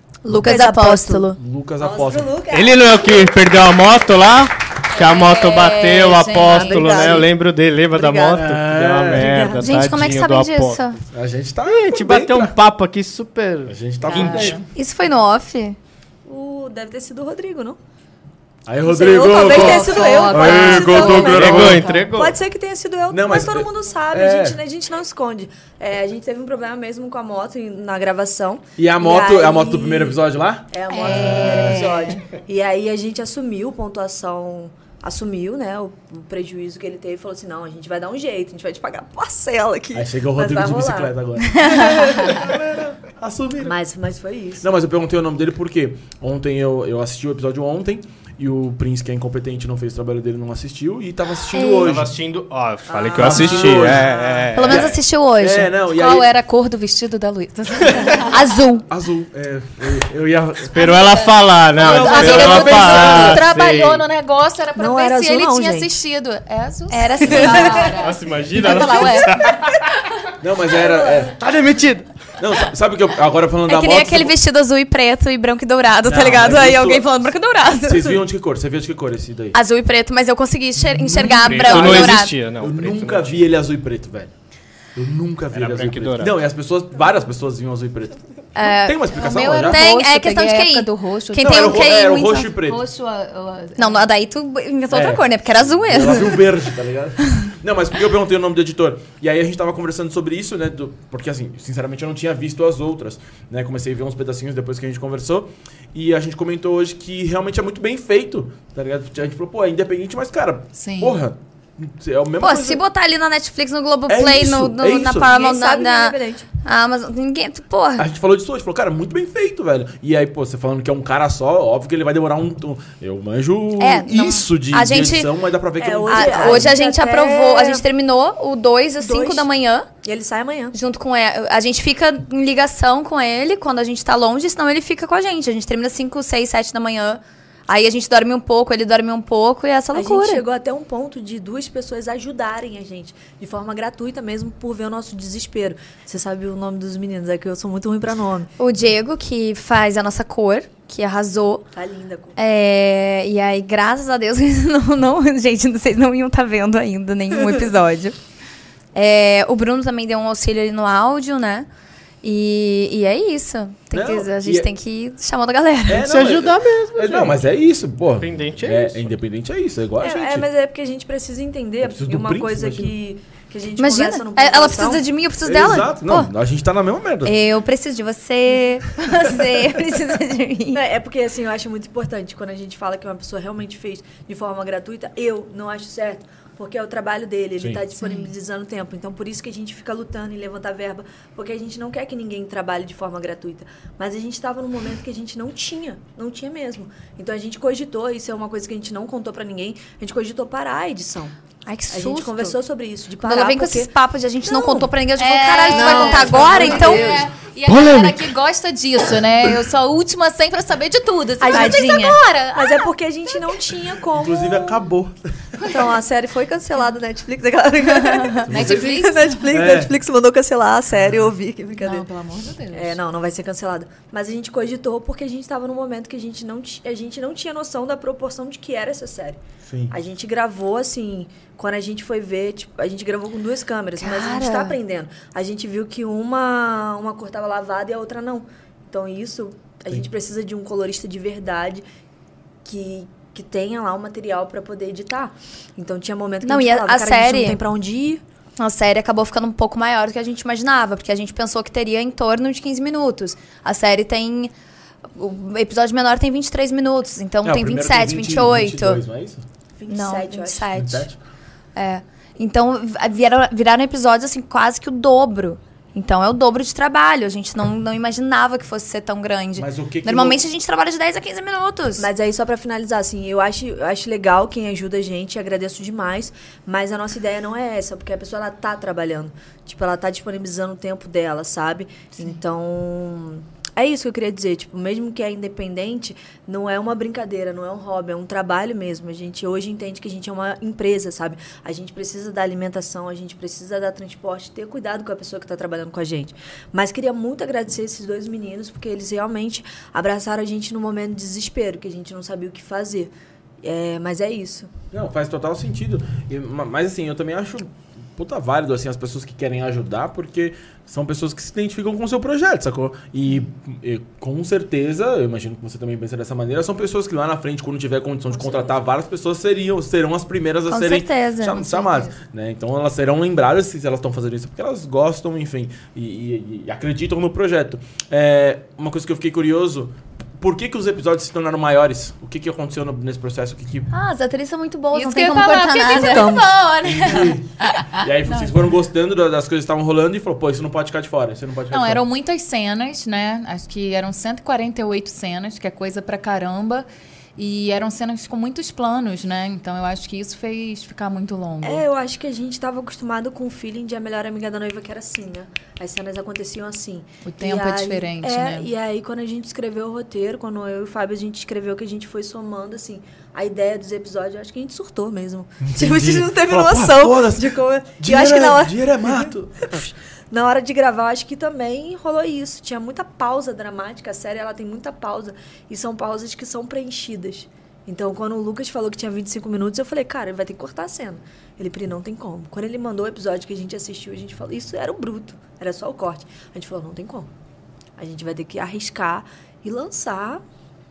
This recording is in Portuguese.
Lucas, Lucas Apóstolo. Lucas Apóstolo. Lucas. Ele não é o que perdeu a moto lá? Que a moto bateu, o gente, apóstolo, né? Eu obrigado. lembro dele, lembra da Obrigada. moto? Que deu uma É. merda, Gente, como é que tadinho sabem do disso? apóstolo. A gente tá. A gente bateu um papo aqui super. Ah. A gente tá Quente. bem. É. Isso foi no off? O... Deve ter sido o Rodrigo, não? Aí, Não sei, Rodrigo. ou talvez pô. tenha sido eu. Aí, pode ter sido contou eu, o mas- Entregou, entregou. Pode ser que tenha sido eu, Não, mas- mas, todo mundo sabe. É. A, gente, né, a gente não esconde. É, a gente teve um problema mesmo com a moto em- na gravação. E a moto, aí- a moto do primeiro episódio lá? É, a moto do primeiro episódio. E aí a gente assumiu pontuação, assumiu, né, o, o prejuízo que ele teve. Falou assim, não, a gente vai dar um jeito, a gente vai te pagar a parcela aqui. Aí chega o mas tá Rodrigo vai de rolar." bicicleta agora. Galera, Assumiram. Mas, mas foi isso. Não, mas eu perguntei o nome dele porque ontem eu, eu assisti o episódio ontem e o Prince, que é incompetente, não fez o trabalho dele, não assistiu e tava assistindo É. hoje. Tava assistindo. Ó, eu falei que eu Ah. assisti. Hoje. É, é. Pelo menos assistiu hoje. É, não, e Qual aí... era a cor do vestido da Luísa? Azul. Azul, é, eu, eu ia... Esperou ela falar, né? Não, A mas Esperou amiga ela do falar, Luizão trabalhou sim. no negócio, era pra Não ver era se azul ele não, tinha gente. assistido. É azul? Era assim. Cara. Nossa, Então imagina. assim. Ela tá ela- lá, ué. Não, mas era... é. Tá demitido. Não, sa- sabe o que eu... Agora falando É da que moto... nem aquele você- vestido azul e preto e branco e dourado, tá Não, ligado? mas Aí isso- alguém falando branco e dourado. Vocês viram de que cor? Você viu de que cor esse daí? Azul e preto, mas eu consegui enxer- enxergar Preto branco não e dourado. existia, não. eu preto nunca não vi ele azul e preto, velho. Eu nunca vi Era ele azul e branco e preto. dourado. Não, e as pessoas... Várias pessoas viam azul e preto. É, Tem uma explicação? meu né? era o Tem, Roxo, é questão de peguei a QI. época do roxo. Quem Não, tem era um o ro- era QI o muito... roxo e preto. Roxo, a- a- Não, não, daí tu inventou É. outra cor, né? Porque era azul mesmo. Ela viu verde, tá ligado? Não, mas porque eu perguntei o nome do editor. E aí a gente tava conversando sobre isso, né? do- porque assim, sinceramente eu não tinha visto as outras, né? Comecei a ver uns pedacinhos depois que a gente conversou. E a gente comentou hoje que realmente é muito bem feito, tá ligado? A gente falou, pô, é independente, mas cara, Sim. porra, é o mesmo. Pô, se botar ali na Netflix, no Globoplay, É isso, no, no- é na isso. Paramount, Ninguém na, sabe, na ninguém é diferente. Amazon, ninguém... tu- Porra. A gente falou disso hoje, falou, cara, muito bem feito, velho. E aí, pô, você falando que é um cara só, óbvio que ele vai demorar um. um- eu manjo É, não- isso de, a de gente- edição, mas dá pra ver que É, eu não hoje- tenho A- cara. hoje a a gente gente até- aprovou, a gente terminou o 2 às 5 Dois. da manhã, E ele sai amanhã. junto com ele. A gente fica em ligação com ele quando a gente tá longe, senão ele fica com a gente. A gente termina 5, 6, 7 da manhã. Aí a gente dorme um pouco, ele dorme um pouco e é essa A loucura. gente chegou até um ponto de duas pessoas ajudarem a gente, de forma gratuita mesmo, por ver o nosso desespero. Você sabe o nome dos meninos, é que eu sou muito ruim pra nome. O Diego, que faz a nossa cor, que arrasou. Tá linda. com- É, e aí, graças a Deus, eles não, não- gente, vocês não iam estar vendo ainda nenhum episódio. É, o Bruno também deu um auxílio ali no áudio, né? E, e é isso. Tem que- Não, a gente e- tem que ir chamando a galera. É, Se não, ajudar mesmo, é, gente. Não, mas é isso, pô. Independente é isso. Independente é isso, é igual a gente. É, é, mas é porque a gente precisa entender Eu preciso e do uma Prince, coisa imagina. que, que a gente Imagina, conversa no é, ela Pontuação. precisa de mim, eu preciso dela. Exato, Pô, É. não, a gente tá na mesma merda. eu preciso de você, você precisa de mim. É, é porque, assim, eu acho muito importante quando a gente fala que uma pessoa realmente fez de forma gratuita, eu não acho certo. Porque é o trabalho dele, ele Sim. está disponibilizando tempo. Então, por isso que a gente fica lutando em levantar verba, porque a gente não quer que ninguém trabalhe de forma gratuita. Mas a gente estava num momento que a gente não tinha, não tinha mesmo. Então, a gente cogitou, isso é uma coisa que a gente não contou para ninguém, a gente cogitou parar a edição. Ai, que A susto. gente conversou sobre isso, de parar Quando ela vem com porque... esses papos de a gente não, Não. contou pra ninguém, eu já É, falo, caralho, tu vai não, contar pelo agora, amor de então... Deus. E a galera que gosta disso, né? Eu sou a última sempre a saber de tudo. Assim, A mas eu fiz tadinha. agora. Mas é porque a gente não tinha como... Inclusive, acabou. Então, a série foi cancelada da Netflix. Aquela... Netflix? Netflix, É. Netflix mandou cancelar a série, eu ouvi, que Não, brincadeira. pelo amor de Deus. É, não, não vai ser cancelada. Mas a gente cogitou porque a gente tava num momento que a gente não, ti- a gente não tinha noção da proporção de que era essa série. Sim. A gente gravou, assim, quando a gente foi ver, tipo, a gente gravou com duas câmeras, mas a gente Cara! tá aprendendo. A gente viu que uma, uma cor tava lavada e a outra não. Então isso, a gente precisa de um colorista de verdade que que tenha lá o material pra poder editar. Então tinha momento que Não, a gente e a- falava, a "Cara, gente série- não tem pra onde ir. A série acabou ficando um pouco maior do que a gente imaginava, porque a gente pensou que teria em torno de 15 minutos. A série tem. O episódio menor tem 23 minutos, então É, o tem primeiro 27, 20, 28. 22, não é isso? Não, 27, eu acho. 27. 27? É. Então vi- vieram, viraram episódios assim, quase que o dobro. Então é o dobro de trabalho. A gente não, não imaginava que fosse ser tão grande. Mas o que que Normalmente a gente trabalha de 10 a 15 minutos. Mas aí, só pra finalizar, assim, eu acho, eu acho legal quem ajuda a gente, agradeço demais, mas a nossa ideia não é essa, porque a pessoa, ela tá trabalhando. Tipo, ela tá disponibilizando o tempo dela, sabe? Então, é isso que eu queria dizer. Tipo, mesmo que é independente, não é uma brincadeira, não é um hobby, é um trabalho mesmo. A gente hoje entende que a gente é uma empresa, sabe? A gente precisa da alimentação, a gente precisa dar transporte, ter cuidado com a pessoa que tá trabalhando com a gente. Mas queria muito agradecer esses dois meninos, porque eles realmente abraçaram a gente no momento de desespero, que a gente não sabia o que fazer. É, mas é isso. Não, faz total sentido. E, ma- mas assim, eu também acho puta válido, assim, as pessoas que querem ajudar, porque são pessoas que se identificam com o seu projeto, sacou? E, e com certeza, eu imagino que você também pensa dessa maneira, são pessoas que lá na frente, quando tiver condição de contratar várias pessoas, seriam, serão as primeiras a Com serem certeza, cham- com chamadas. Né? Então elas serão lembradas se elas estão fazendo isso, porque elas gostam, enfim, e, e- e acreditam no projeto. É, uma coisa que eu fiquei curioso. Por que, que os episódios se tornaram maiores? O que, que aconteceu no- nesse processo? O que que- Ah, as atrizes são muito boas, Isso não que tem eu ia como falar, cortar porque tem nada. é muito boa, né? Ah, E aí vocês foram gostando da- das coisas que estavam rolando e falou, pô, isso não pode ficar de fora, isso não pode ficar Não, de fora. um eram muitas cenas, né? Acho que eram 148 cenas, que é coisa pra caramba. E eram cenas com muitos planos, né? Então eu acho que isso fez ficar muito longo. É, eu acho que a gente tava acostumado com o feeling de a melhor amiga da noiva que era assim, né? As cenas aconteciam assim. O E tempo é diferente, é, né? E aí, quando a gente escreveu o roteiro, quando eu e o Fábio, a gente escreveu que a gente foi somando, assim, a ideia dos episódios, eu acho que a gente surtou mesmo. Tipo, a gente não teve Fala, pô, noção foda-se. de como. E eu Dinheiro acho que é- na hora. Dinheiro é mato. Na hora de gravar, eu acho que também rolou isso. Tinha muita pausa dramática. A série, ela tem muita pausa. E são pausas que são preenchidas. Então, quando o Lucas falou que tinha 25 minutos, eu falei, cara, ele vai ter que cortar a cena. Ele, Pri, não tem como. Quando ele mandou o episódio que a gente assistiu, a gente falou, isso era o bruto, era só o corte. A gente falou, não tem como. A gente vai ter que arriscar e lançar,